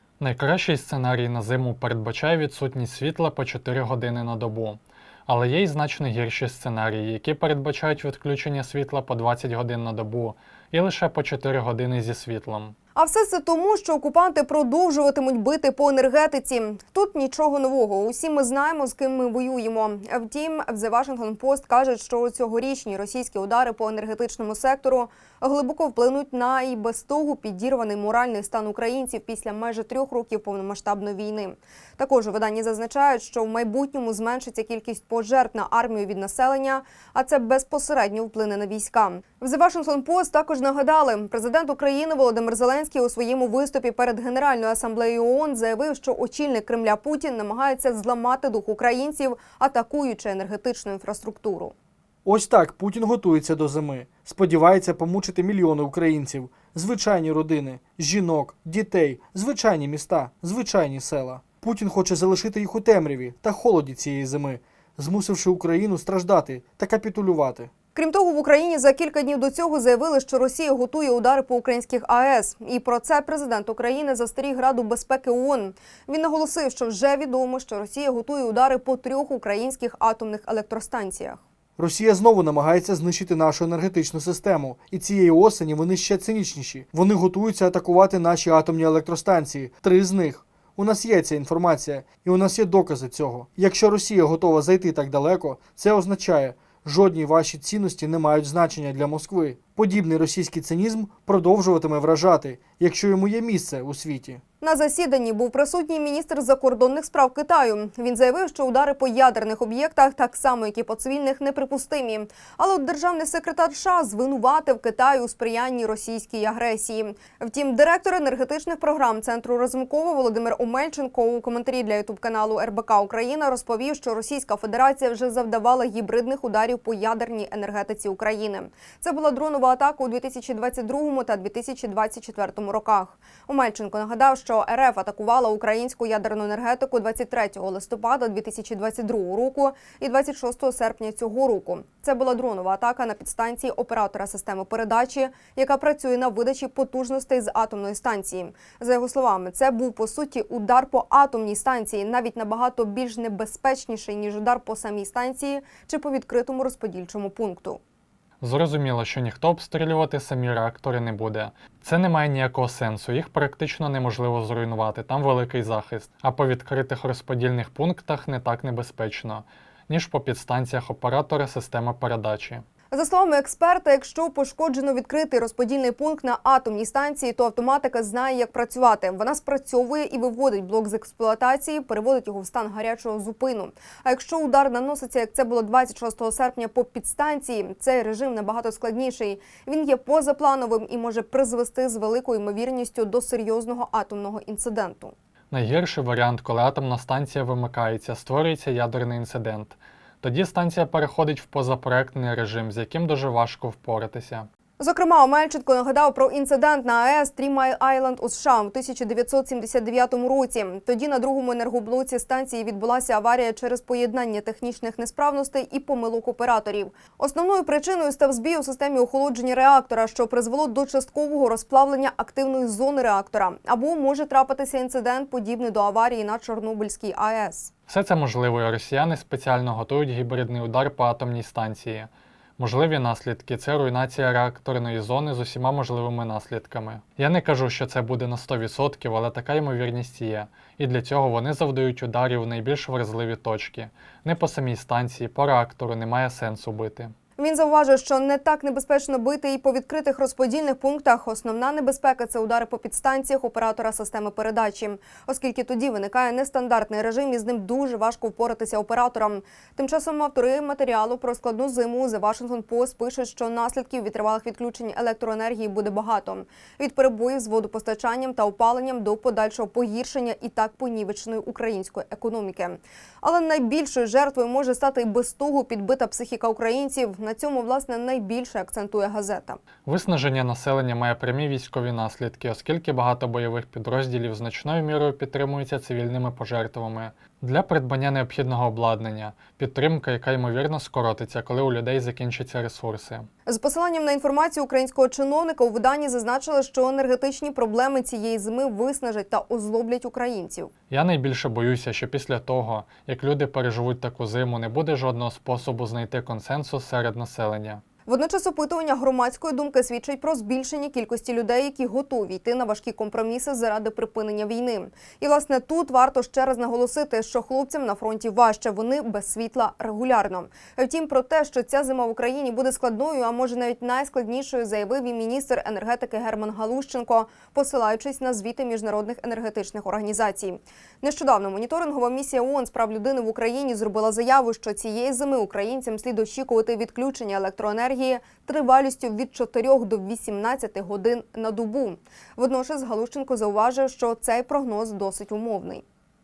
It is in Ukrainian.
Найкращий сценарій на зиму передбачає відсутність світла по 4 години на добу. Але є й значно гірші сценарії, які передбачають відключення світла по 20 годин на добу і лише по 4 години зі світлом. А все це тому, що окупанти продовжуватимуть бити по енергетиці. Тут нічого нового. Усі ми знаємо, з ким ми воюємо. Втім, The Washington Post кажуть, що цьогорічні російські удари по енергетичному сектору глибоко вплинуть на і без того підірваний моральний стан українців після майже трьох років повномасштабної війни. Також у виданні зазначають, що в майбутньому зменшиться кількість пожертв на армію від населення, а це безпосередньо вплине на війська. В The Washington Post також нагадали, президент України Володимир Зеленський у своєму виступі перед Генеральною асамблеєю ООН заявив, що очільник Кремля Путін намагається зламати дух українців, атакуючи енергетичну інфраструктуру. Ось так Путін готується до зими. Сподівається помучити мільйони українців, звичайні родини, жінок, дітей, звичайні міста, звичайні села. Путін хоче залишити їх у темряві та холоді цієї зими, змусивши Україну страждати та капітулювати. Крім того, в Україні за кілька днів до цього заявили, що Росія готує удари по українських АЕС. І про це президент України застеріг Раду безпеки ООН. Він наголосив, що вже відомо, що Росія готує удари по трьох українських атомних електростанціях. Росія знову намагається знищити нашу енергетичну систему, і цієї осені вони ще цинічніші. Вони готуються атакувати наші атомні електростанції. Три з них. У нас є ця інформація, і у нас є докази цього. Якщо Росія готова зайти так далеко, це означає, жодні ваші цінності не мають значення для Москви. Подібний російський цинізм продовжуватиме вражати, якщо йому є місце у світі. На засіданні був присутній міністр закордонних справ Китаю. Він заявив, що удари по ядерних об'єктах, так само як і по цивільних, неприпустимі. Але от державний секретар США звинуватив Китай у сприянні російській агресії. Втім, директор енергетичних програм центру Разумкова Володимир Омельченко у коментарі для ютуб каналу РБК Україна розповів, що Російська Федерація вже завдавала гібридних ударів по ядерній енергетиці України. Це була дронова атака у 2022 та 2024 роках. Омельченко нагадав, що РФ атакувала українську ядерну енергетику 23 листопада 2022 року і 26 серпня цього року. Це була дронова атака на підстанції оператора системи передачі, яка працює на видачі потужностей з атомної станції. За його словами, це був по суті удар по атомній станції, навіть набагато більш небезпечніший ніж удар по самій станції чи по відкритому розподільчому пункту. Зрозуміло, що ніхто обстрілювати самі реактори не буде. Це не має ніякого сенсу, їх практично неможливо зруйнувати, там великий захист. А по відкритих розподільних пунктах не так небезпечно, ніж по підстанціях оператора системи передачі. За словами експерта, якщо пошкоджено відкритий розподільний пункт на атомній станції, то автоматика знає, як працювати. Вона спрацьовує і виводить блок з експлуатації, переводить його в стан гарячого зупину. А якщо удар наноситься, як це було 26 серпня по підстанції, цей режим набагато складніший. Він є позаплановим і може призвести з великою ймовірністю до серйозного атомного інциденту. Найгірший варіант, коли атомна станція вимикається, створюється ядерний інцидент. Тоді станція переходить в позапроектний режим, з яким дуже важко впоратися. Зокрема, Омельченко нагадав про інцидент на АЕС Трімай Айленд у США в 1979 році. Тоді на другому енергоблоці станції відбулася аварія через поєднання технічних несправностей і помилок операторів. Основною причиною став збій у системі охолодження реактора, що призвело до часткового розплавлення активної зони реактора. Або може трапитися інцидент, подібний до аварії на Чорнобильській АЕС. Все це можливо, росіяни спеціально готують гібридний удар по атомній станції. Можливі наслідки це руйнація реакторної зони з усіма можливими наслідками. Я не кажу, що це буде на 100%, але така ймовірність є. І для цього вони завдають ударів в найбільш вразливі точки. Не по самій станції, по реактору немає сенсу бити. Він зауважив, що не так небезпечно бити і по відкритих розподільних пунктах. Основна небезпека це удари по підстанціях оператора системи передачі, оскільки тоді виникає нестандартний режим, і з ним дуже важко впоратися операторам. Тим часом автори матеріалу про складну зиму The Washington Post пишуть, що наслідків від тривалих відключень електроенергії буде багато від перебоїв з водопостачанням та опаленням до подальшого погіршення і так понівеченої української економіки. Але найбільшою жертвою може стати і без того підбита психіка українців. На цьому власне найбільше акцентує газета. Виснаження населення має прямі військові наслідки, оскільки багато бойових підрозділів значною мірою підтримуються цивільними пожертвами для придбання необхідного обладнання, підтримка, яка ймовірно скоротиться, коли у людей закінчаться ресурси. З посиланням на інформацію українського чиновника у виданні зазначили, що енергетичні проблеми цієї зими виснажать та озлоблять українців. Я найбільше боюся, що після того, як люди переживуть таку зиму, не буде жодного способу знайти консенсус серед населення. Водночас опитування громадської думки свідчить про збільшення кількості людей, які готові йти на важкі компроміси заради припинення війни. І власне тут варто ще раз наголосити, що хлопцям на фронті важче, вони без світла регулярно. Втім, про те, що ця зима в Україні буде складною, а може навіть найскладнішою, заявив і міністр енергетики Герман Галущенко, посилаючись на звіти міжнародних енергетичних організацій. Нещодавно моніторингова місія ООН з прав людини в Україні зробила заяву, що цієї зими українцям слід очікувати відключення електроенергії тривалістю від 4 до 18 годин на добу. Водночас Галущенко зауважив, що цей прогноз досить умовний.